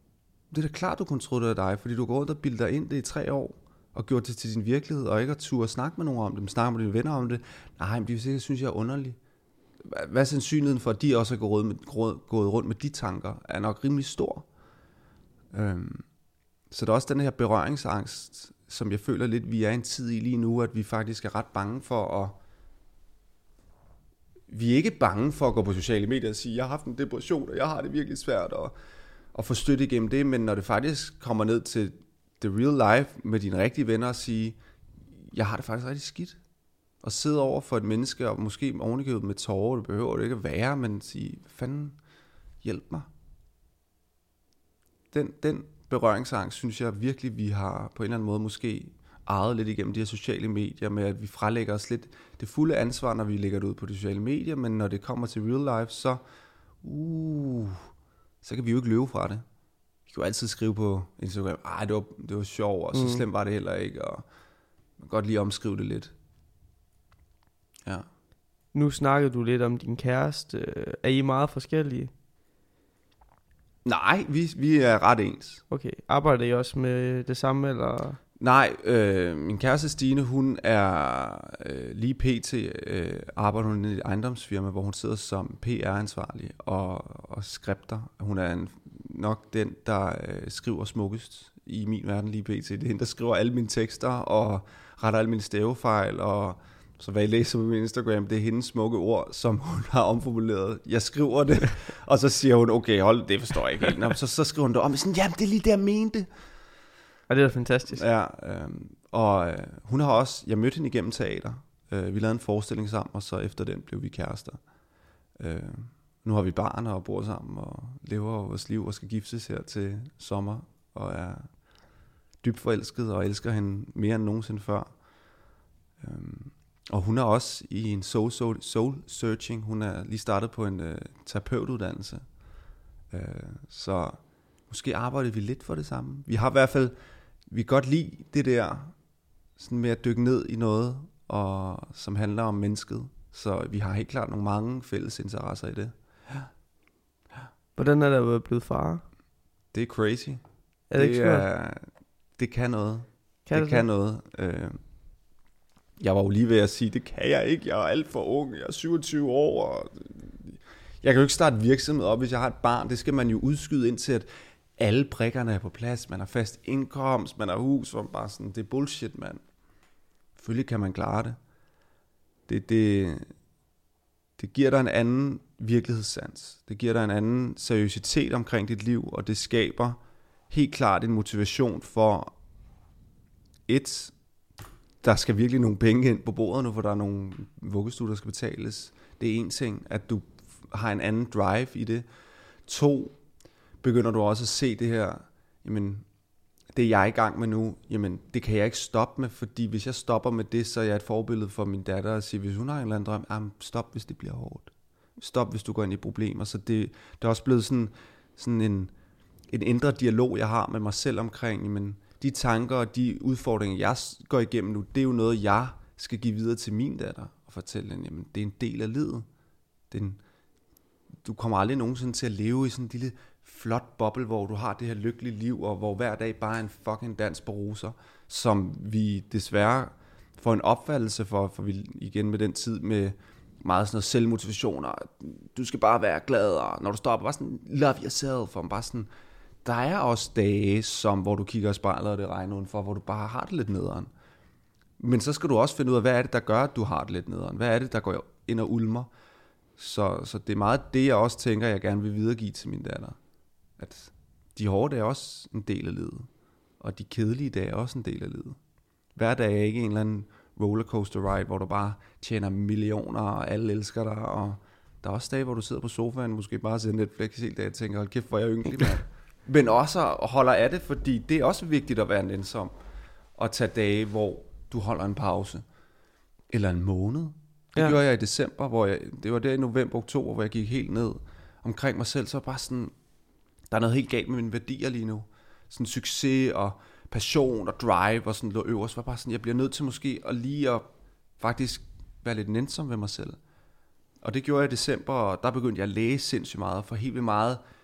Det er da klart, du kun troede, det var dig, fordi du går rundt og bilder dig ind det i tre år, og gjort det til din virkelighed, og ikke at turde snakke med nogen om det, men snakke med dine venner om det. Nej, men de vil sikkert synes, jeg er underlig. Hvad er sandsynligheden for, at de også er gået, med, gået rundt med de tanker, er nok rimelig stor. Øhm, så der er også den her berøringsangst, som jeg føler lidt, vi er i en tid i lige nu, at vi faktisk er ret bange for at... Vi er ikke bange for at gå på sociale medier og sige, jeg har haft en depression, og jeg har det virkelig svært og, at få støtte igennem det, men når det faktisk kommer ned til the real life med dine rigtige venner og sige, jeg har det faktisk rigtig skidt. Og sidde over for et menneske, og måske ovenikøbet med tårer, det behøver det ikke at være, men sige, fanden, hjælp mig. Den, den berøringsangst, synes jeg virkelig, vi har på en eller anden måde måske ejet lidt igennem de her sociale medier, med at vi frelægger os lidt det fulde ansvar, når vi lægger det ud på de sociale medier, men når det kommer til real life, så, uh, så kan vi jo ikke løbe fra det. Kan jo altid skrive på Instagram, ej, det var, det var sjovt, og så mm. slemt var det heller ikke, og man kan godt lige omskrive det lidt. Ja. Nu snakkede du lidt om din kæreste. Er I meget forskellige? Nej, vi, vi er ret ens. Okay, arbejder I også med det samme, eller? Nej, øh, min kæreste Stine, hun er øh, lige pt. Øh, arbejder hun i et ejendomsfirma, hvor hun sidder som PR-ansvarlig og, og skripter. Hun er en, nok den, der øh, skriver smukkest i min verden lige pt. Det er hende, der skriver alle mine tekster og retter alle mine stavefejl og så hvad I læser på min Instagram, det er hendes smukke ord, som hun har omformuleret. Jeg skriver det, og så siger hun, okay, hold det forstår jeg ikke helt. Så, så skriver hun det om, sådan, jamen det er lige det, jeg mente. Og det er da fantastisk. Ja, øh, og øh, hun har også, jeg mødte hende igennem teater. Øh, vi lavede en forestilling sammen, og så efter den blev vi kærester. Øh, nu har vi barn og bor sammen og lever vores liv og skal giftes her til sommer og er dybt forelsket og elsker hende mere end nogensinde før. Øhm, og hun er også i en soul, soul, soul searching. Hun er lige startet på en øh, terapeutuddannelse. Øh, så måske arbejder vi lidt for det samme. Vi har i hvert fald, vi kan godt lide det der, sådan med at dykke ned i noget, og, som handler om mennesket. Så vi har helt klart nogle mange fælles interesser i det. Ja. Hvordan er det blevet far? Det er crazy. Er det, det ikke er, Det kan noget. Kan det, det kan noget. Øh, jeg var jo lige ved at sige, det kan jeg ikke, jeg er alt for ung, jeg er 27 år, og jeg kan jo ikke starte virksomhed op, hvis jeg har et barn. Det skal man jo udskyde indtil, at alle prikkerne er på plads. Man har fast indkomst, man har hus, man bare sådan, det er bullshit, mand. Selvfølgelig kan man klare det. Det, det, det giver dig en anden virkelighedssans. Det giver dig en anden seriøsitet omkring dit liv, og det skaber helt klart en motivation for et, der skal virkelig nogle penge ind på bordet nu, for der er nogle vuggestuer, der skal betales. Det er en ting, at du har en anden drive i det. To, begynder du også at se det her, jamen, det jeg er i gang med nu, jamen, det kan jeg ikke stoppe med, fordi hvis jeg stopper med det, så er jeg et forbillede for min datter og siger, hvis hun har en eller anden drøm, jamen, stop, hvis det bliver hårdt. Stop, hvis du går ind i problemer. Så det, det er også blevet sådan, sådan en, en indre dialog, jeg har med mig selv omkring, jamen, de tanker og de udfordringer, jeg går igennem nu, det er jo noget, jeg skal give videre til min datter og fortælle hende, jamen det er en del af livet. Det er en, du kommer aldrig nogensinde til at leve i sådan en lille flot boble, hvor du har det her lykkelige liv, og hvor hver dag bare er en fucking dans på roser, som vi desværre får en opfattelse for, for vi igen med den tid med meget sådan noget selvmotivation, og du skal bare være glad, og når du stopper, bare sådan, love yourself, og bare sådan, der er også dage, som, hvor du kigger i spejlet, og det regner udenfor, hvor du bare har det lidt nederen. Men så skal du også finde ud af, hvad er det, der gør, at du har det lidt nederen? Hvad er det, der går ind og ulmer? Så, så det er meget det, jeg også tænker, jeg gerne vil videregive til min datter. At de hårde dage er også en del af livet. Og de kedelige dage er også en del af livet. Hver dag er ikke en eller anden rollercoaster ride, hvor du bare tjener millioner, og alle elsker dig, og der er også dage, hvor du sidder på sofaen, måske bare ser Netflix hele dagen og tænker, hold kæft, hvor er jeg ynglig, mand men også holder af det, fordi det er også vigtigt at være nænsom og tage dage, hvor du holder en pause. Eller en måned. Det Ja. gjorde jeg i december, hvor jeg, det var der i november, oktober, hvor jeg gik helt ned omkring mig selv, så bare sådan, der er noget helt galt med mine værdier lige nu. Sådan succes og passion og drive og sådan lå øverst, var bare sådan, jeg bliver nødt til måske at lige at faktisk være lidt nænsom ved mig selv. Og det gjorde jeg i december, og der begyndte jeg at læse sindssygt meget, for helt vildt meget